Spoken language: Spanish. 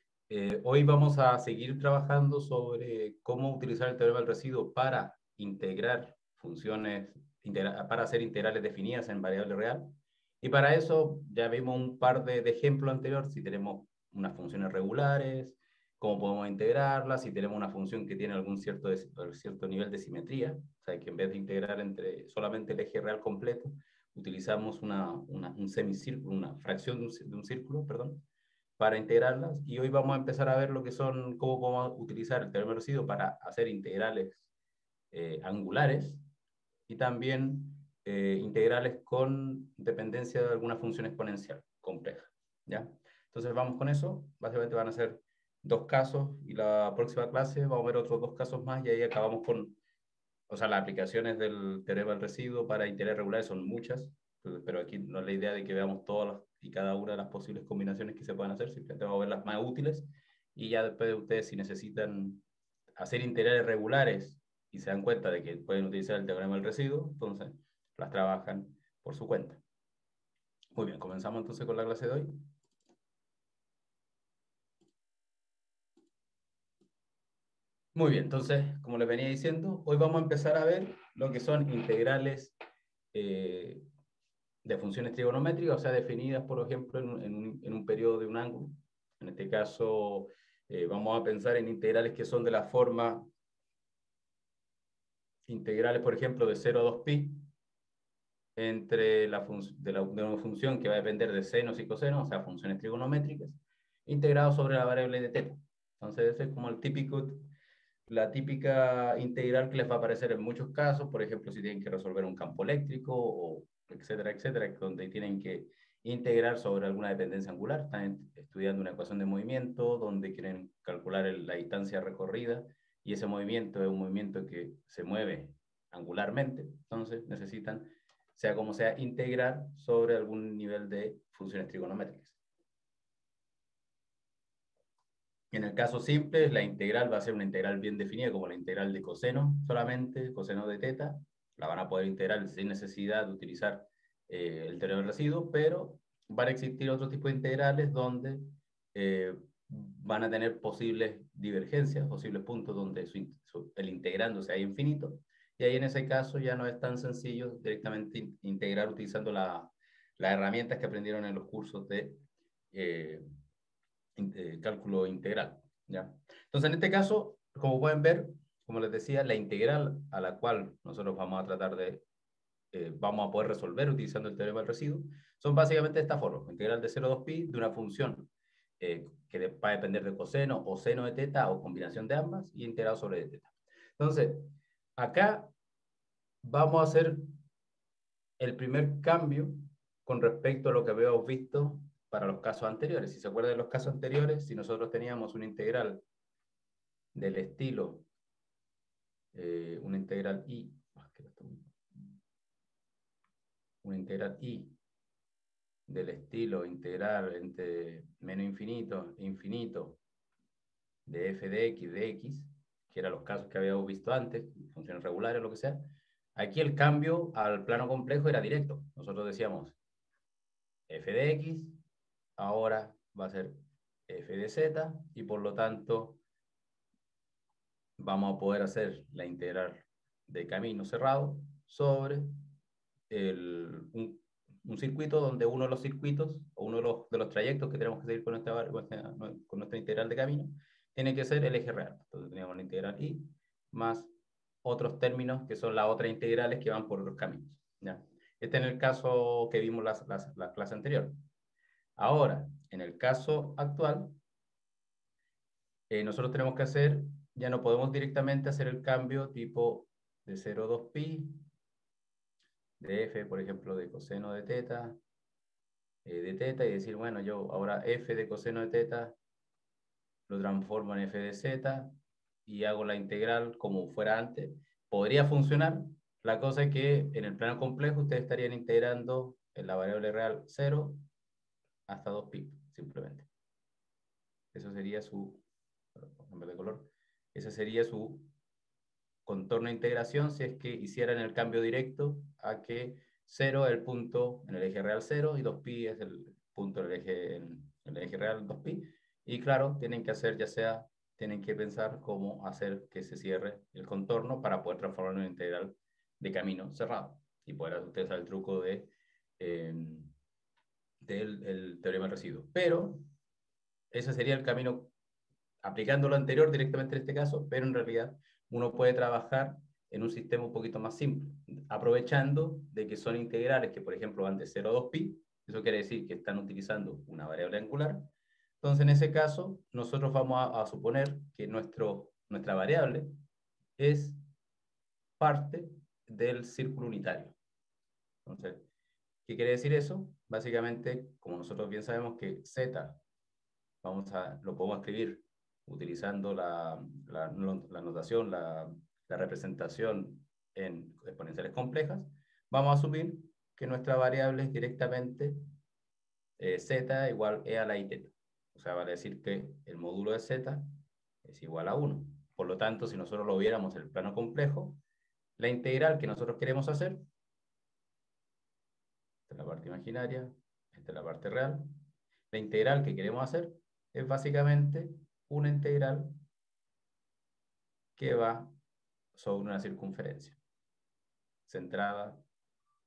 Eh, hoy vamos a seguir trabajando sobre cómo utilizar el teorema del residuo para integrar funciones, para hacer integrales definidas en variable real. Y para eso ya vimos un par de, de ejemplos anteriores, si tenemos unas funciones regulares, cómo podemos integrarlas, si tenemos una función que tiene algún cierto, cierto nivel de simetría, o sea, que en vez de integrar entre solamente el eje real completo, utilizamos una, una, un semicírculo, una fracción de un, de un, círculo, perdón, para integrarlas. Y hoy vamos a empezar a ver lo que son, cómo podemos utilizar el teorema de para hacer integrales eh, angulares y también eh, integrales con dependencia de alguna función exponencial compleja. ¿ya? Entonces vamos con eso. Básicamente van a ser dos casos y la próxima clase vamos a ver otros dos casos más y ahí acabamos con o sea, las aplicaciones del teorema del residuo para integrales regulares son muchas, pero aquí no es la idea de que veamos todas y cada una de las posibles combinaciones que se pueden hacer, simplemente vamos a ver las más útiles y ya después de ustedes si necesitan hacer integrales regulares y se dan cuenta de que pueden utilizar el teorema del residuo, entonces las trabajan por su cuenta. Muy bien, comenzamos entonces con la clase de hoy. Muy bien, entonces, como les venía diciendo, hoy vamos a empezar a ver lo que son integrales eh, de funciones trigonométricas, o sea, definidas, por ejemplo, en un, en un, en un periodo de un ángulo. En este caso, eh, vamos a pensar en integrales que son de la forma integrales, por ejemplo, de 0 a 2pi, entre la, de, la, de una función que va a depender de senos y cosenos, o sea, funciones trigonométricas, integrado sobre la variable de teta. Entonces, ese es como el típico la típica integral que les va a aparecer en muchos casos, por ejemplo, si tienen que resolver un campo eléctrico, o etcétera, etcétera, donde tienen que integrar sobre alguna dependencia angular, están estudiando una ecuación de movimiento, donde quieren calcular la distancia recorrida, y ese movimiento es un movimiento que se mueve angularmente, entonces necesitan, sea como sea, integrar sobre algún nivel de funciones trigonométricas. En el caso simple, la integral va a ser una integral bien definida como la integral de coseno solamente, coseno de teta. La van a poder integrar sin necesidad de utilizar eh, el teorema del residuo, pero van a existir otros tipos de integrales donde eh, van a tener posibles divergencias, posibles puntos donde su, su, el integrando sea infinito. Y ahí en ese caso ya no es tan sencillo directamente integrar utilizando la, las herramientas que aprendieron en los cursos de eh, eh, cálculo integral. ¿ya? Entonces, en este caso, como pueden ver, como les decía, la integral a la cual nosotros vamos a tratar de, eh, vamos a poder resolver utilizando el teorema del residuo, son básicamente esta forma, integral de 0 a 2pi de una función eh, que va a depender de coseno o seno de teta o combinación de ambas y integrado sobre de teta. Entonces, acá vamos a hacer el primer cambio con respecto a lo que habíamos visto para los casos anteriores. Si se acuerdan de los casos anteriores, si nosotros teníamos una integral del estilo, eh, una integral i, ah, una integral i del estilo integral entre menos infinito e infinito de f de x de x, que eran los casos que habíamos visto antes, funciones regulares, lo que sea, aquí el cambio al plano complejo era directo. Nosotros decíamos f de x ahora va a ser f de z y por lo tanto vamos a poder hacer la integral de camino cerrado sobre el, un, circuito donde uno de los circuitos o uno de los, de los trayectos que tenemos que seguir con nuestra, con nuestra integral de camino tiene que ser el eje real. Entonces tenemos la integral y más otros términos que son las otras integrales que van por otros caminos. ¿ya? Este es el caso que vimos la clase anterior. Ahora, en el caso actual, eh, nosotros tenemos que hacer, ya no podemos directamente hacer el cambio tipo de 0 a 2pi, de f, por ejemplo, de coseno de teta, eh, de teta, y decir, bueno, yo ahora f de coseno de teta lo transformo en f de z y hago la integral como fuera antes. Podría funcionar, la cosa es que en el plano complejo ustedes estarían integrando en la variable real 0 hasta 2 pi, simplemente. Eso sería su, vez de color, ese sería su contorno de integración si es que hicieran el cambio directo a que 0 es el punto en el eje real 0 y 2pi es el punto en el eje, en el eje real 2pi. Y claro, tienen que hacer ya sea, tienen que pensar cómo hacer que se cierre el contorno para poder transformarlo en una integral de camino cerrado y poder utilizar el truco de, em, del el teorema del residuo. Pero ese sería el camino aplicando lo anterior directamente en este caso, pero en realidad uno puede trabajar en un sistema un poquito más simple, aprovechando de que son integrales que, por ejemplo, van de 0 a 2pi, eso quiere decir que están utilizando una variable angular. Entonces, en ese caso, nosotros vamos a, suponer que nuestro, nuestra variable es parte del círculo unitario. Entonces, ¿qué quiere decir eso? Básicamente, como nosotros bien sabemos que z, vamos a, lo podemos escribir utilizando la, la, notación, la, la representación en exponenciales complejas, vamos a asumir que nuestra variable es directamente eh, z igual e a la i teta. O sea, vale decir que el módulo de z es igual a 1. Por lo tanto, si nosotros lo viéramos en el plano complejo, la integral que nosotros queremos hacer, esta es la parte imaginaria, esta es la parte real, la integral que queremos hacer es básicamente una integral que va sobre una circunferencia centrada,